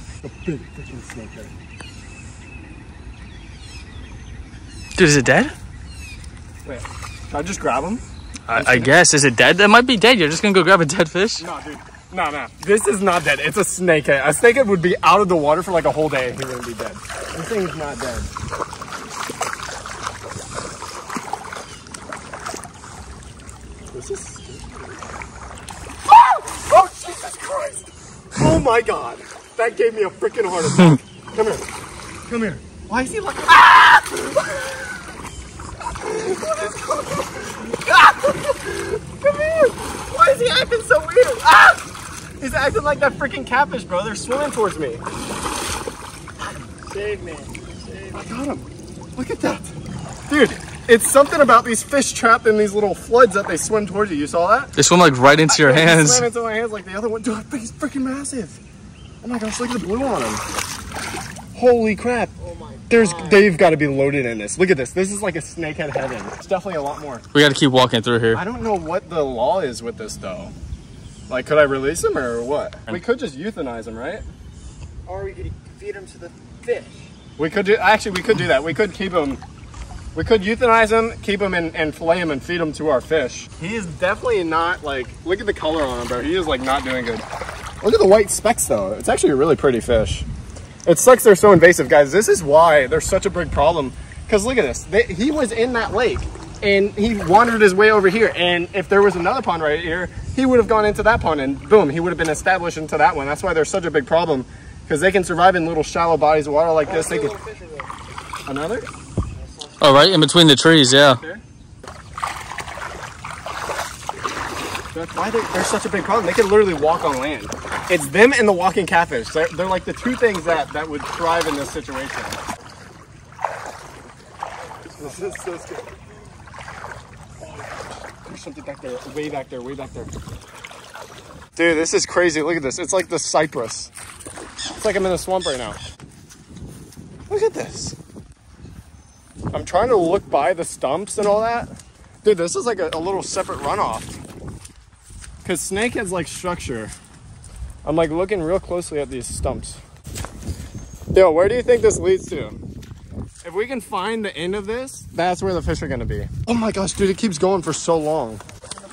A big freaking snake there. Dude, is it dead? Wait. Can I just grab him? I, I guess. Is it dead? That might be dead. You're just gonna go grab a dead fish? No, dude. No, no. This is not dead. It's a snakehead. A snakehead would be out of the water for like a whole day. And he wouldn't be dead. This thing's not dead. This is. Oh! oh, Jesus Christ! Oh my God! That gave me a freaking heart attack. Come here. Come here. Why is he like? Ah! what is going on? Ah! Come here. Why is he acting so weird? Ah! He's acting like that freaking catfish, bro. They're swimming towards me. Save me. I got him. Look at that. Dude, it's something about these fish trapped in these little floods that they swim towards you. You saw that? They swim like right into your He hands. swam into my hands like the other one. Dude, I think he's freaking massive. Oh my gosh, look at the blue on him. Holy crap. Oh my There's, they've got to be loaded in this. Look at this. This is like a snakehead heaven. It's definitely a lot more. We gotta keep walking through here. I don't know what the law is with this though. Like, could I release him or what? We could just euthanize him, right? Or we could feed them to the fish. We could do, actually, we could do that. We could keep him, we could euthanize him, keep him and, and fillet him and feed him to our fish. He is definitely not like, look at the color on him, bro. He is like not doing good. Look at the white specks though. It's actually a really pretty fish. It sucks they're so invasive, guys. This is why they're such a big problem. Because look at this. They, he was in that lake and he wandered his way over here. And if there was another pond right here, he would have gone into that pond and boom, he would have been established into that one. That's why they're such a big problem. Because they can survive in little shallow bodies of water like this. They can, another? Oh, right in between the trees, yeah. That's why they're, they're such a big problem. They can literally walk on land. It's them and the walking catfish. They're, they're like the two things that, that would thrive in this situation. This is so scary. There's something back there, way back there, way back there. Dude, this is crazy. Look at this. It's like the cypress. It's like I'm in a swamp right now. Look at this. I'm trying to look by the stumps and all that. Dude, this is like a, a little separate runoff. Because snakeheads like structure. I'm like looking real closely at these stumps. Yo, where do you think this leads to? If we can find the end of this, that's where the fish are gonna be. Oh my gosh, dude, it keeps going for so long.